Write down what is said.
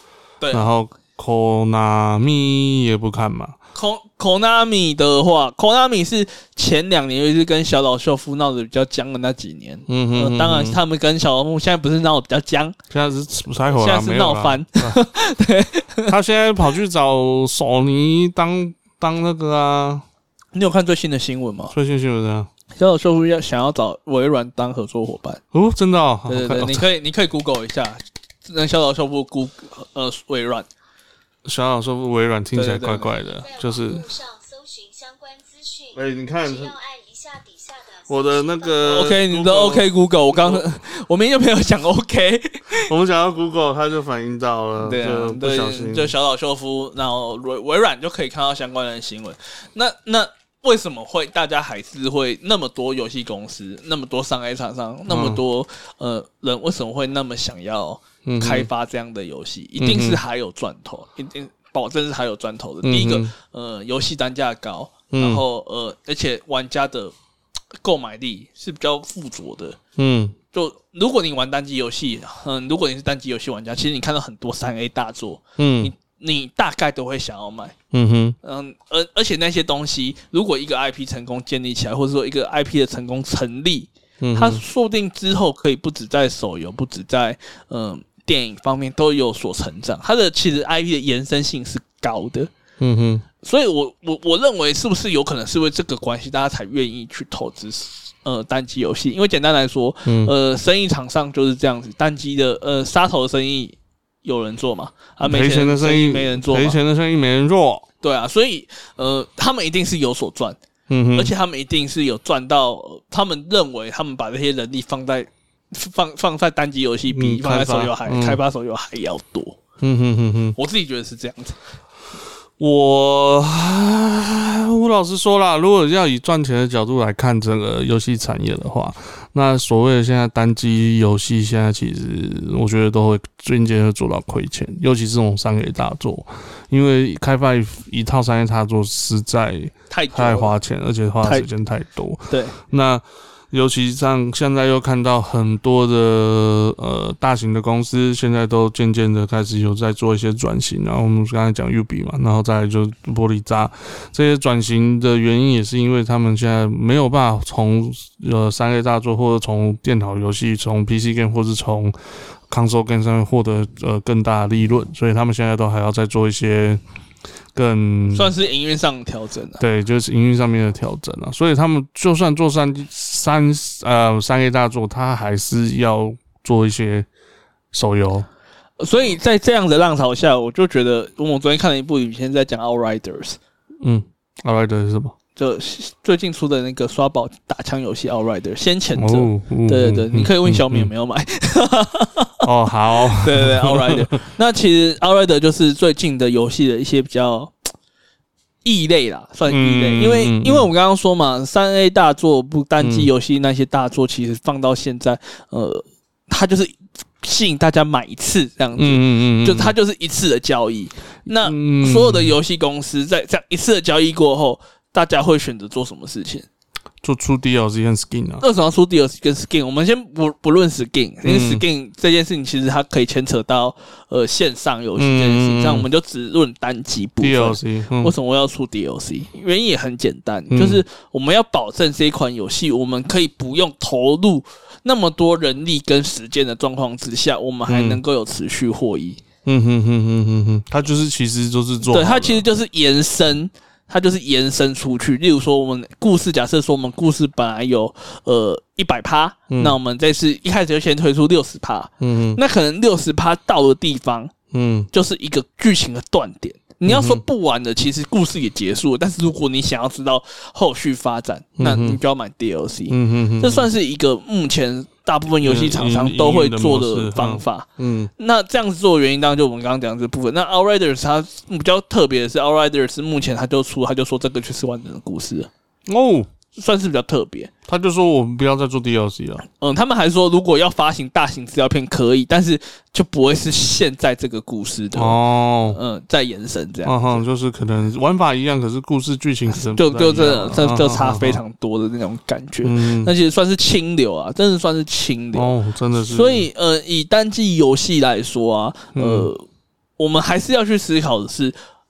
对然后 Konami 也不看嘛， Kon- Konami 的话，Konami 是前两年，尤其是跟小岛秀夫闹得比较僵的那几年。嗯哼呃嗯哼当然，他们跟小木现在不是闹得比较僵，现在是不太火现了，在哦没有是闹啦翻。 他现在跑去找索尼当当那个啊，你有看最新的新闻吗？最新新闻啊，小岛秀夫要想要找微软当合作伙伴。哦，真的哦，对对对，我你看可以你可以 Google 一下，那小岛秀夫 Google 呃微软。小小说微软听起来对对对怪怪的，就是在网络上搜寻相关资讯，哎，你看只要按一下底下的搜寻我的那棒个 OK，你的 Google- OK Google，我刚我明明就没有讲 OK。 我们讲到 Google，它就反映到了， 对啊就，不小对，心就小岛秀夫，然后微微软就可以看到相关的新闻。那那为什么会大家还是会那么多游戏公司、那么多商 A 厂商、那么多、呃人，为什么会那么想要嗯哼嗯开发这样的游戏？一定是还有赚头，一定保证是还有赚头的。第一个嗯，呃，游戏单价高，嗯然后呃，而且玩家的呃购买力是比较附着的。嗯就如果你玩单机游戏，嗯，如果你是单机游戏玩家，其实你看到很多三 A 大作，嗯你你大概都会想要买。嗯哼，嗯，而而且那些东西，如果一个 IP 成功建立起来，或者说一个 IP 的成功成立，嗯它哼，说不定之后可以不止在手游，不止在嗯、电影方面都有所成长。它的其实 IP 的延伸性是高的，嗯哼，所以我我我认为是不是有可能是因为这个关系，大家才愿意去投资呃单机游戏？因为简单来说，嗯呃，生意场上就是这样子，单机的呃杀头的生意有人做嘛，啊，没赔钱的生生意没人做嘛赔，钱的生意没人做，对啊，所以呃，他们一定是有所赚，嗯哼，而且他们一定是有赚到，呃他们认为他们把这些人力放在放放在单机游戏比嗯放在开发手游还、嗯开发手游还要多，嗯哼哼哼，我自己觉得是这样子。我我老实说啦，如果要以赚钱的角度来看整个游戏产业的话，那所谓的现在单机游戏，现在其实我觉得都会渐渐会做到亏钱，尤其是这种商业大作，因为开发一一套商业大作实在太久太了花钱，而且花的太时间太多。对，那尤其像现在又看到很多的呃大型的公司，现在都渐渐的开始有在做一些转型。然后我们刚才讲 U 比嘛，然后再来就是玻璃渣这些转型的原因，也是因为他们现在没有办法从呃三 A 大作或者从电脑游戏、从 PC game 或是从 console game 上面获得呃更大的利润，所以他们现在都还要再做一些更算是营运上的调整啊。对，就是营运上面的调整啊。所以他们就算做三三呃三 A 大作，他还是要做一些手游。啊所以在这样的浪潮下，我就觉得，我昨天看了一部影片，在讲《Outriders》，嗯，Alright 是什么？就最近出的那个刷宝打枪游戏《Outriders》，先前者。哦，嗯对对对，你可以问小米有没有？有买。哦， 好，对 对对，Outrider。那其实 Outrider 就是最近的游戏的一些比较异类啦，算异类，嗯因为嗯嗯因为我们刚刚说嘛，三 A 大作不单机嗯游戏那些大作，其实放到现在，呃，它就是吸引大家买一次这样子，嗯嗯嗯，就它就是一次的交易。那嗯所有的游戏公司在这样一次的交易过后。大家会选择做什么事情？做出 DLC 和 skin 啊， 为什么要出 DLC 跟 skin？我们先不不论 skin，因为嗯 skin 这件事情其实它可以牵扯到呃线上游戏这件事嗯情，这样我们就只论单机部分。 DLC，嗯为什么要出 DLC？原因也很简单，嗯就是我们要保证这一款游戏，我们可以不用投入那么多人力跟时间的状况之下，我们还嗯能够有持续获益。嗯哼哼哼哼哼，他就是其实就是做好对，了，它其实就是延伸，它就是延伸出去。例如说，我们故事假设说我们故事本来有呃一百趴，嗯那我们这次一开始就先推出六十趴，嗯那可能六十趴到的地方嗯就是一个剧情的断点。你要说不玩的，其实故事也结束了。但是如果你想要知道后续发展，那你就要买 DLC。嗯哼哼，这算是一个目前大部分游戏厂商都会做的方法。嗯那这样子做的原因，当然就我们刚刚讲的这部分。那 Outriders 它比较特别的是，Outriders 目前它就出，它就说这个就是完整的故事了，哦，算是比较特别。他就说我们不要再做 DLC 了，嗯，他们还说，如果要发行大型资料片可以，但是就不会是现在这个故事的，哦，嗯，在延伸这样，嗯哼，就是可能玩法一样，可是故事剧情可能就不太就一样这了这就嗯差嗯非常多的那种感觉。嗯那其实算是清流啊，真的算是清流。哦，真的是，嗯所以呃，以单机游戏来说啊，呃，我们还是要去思考的是，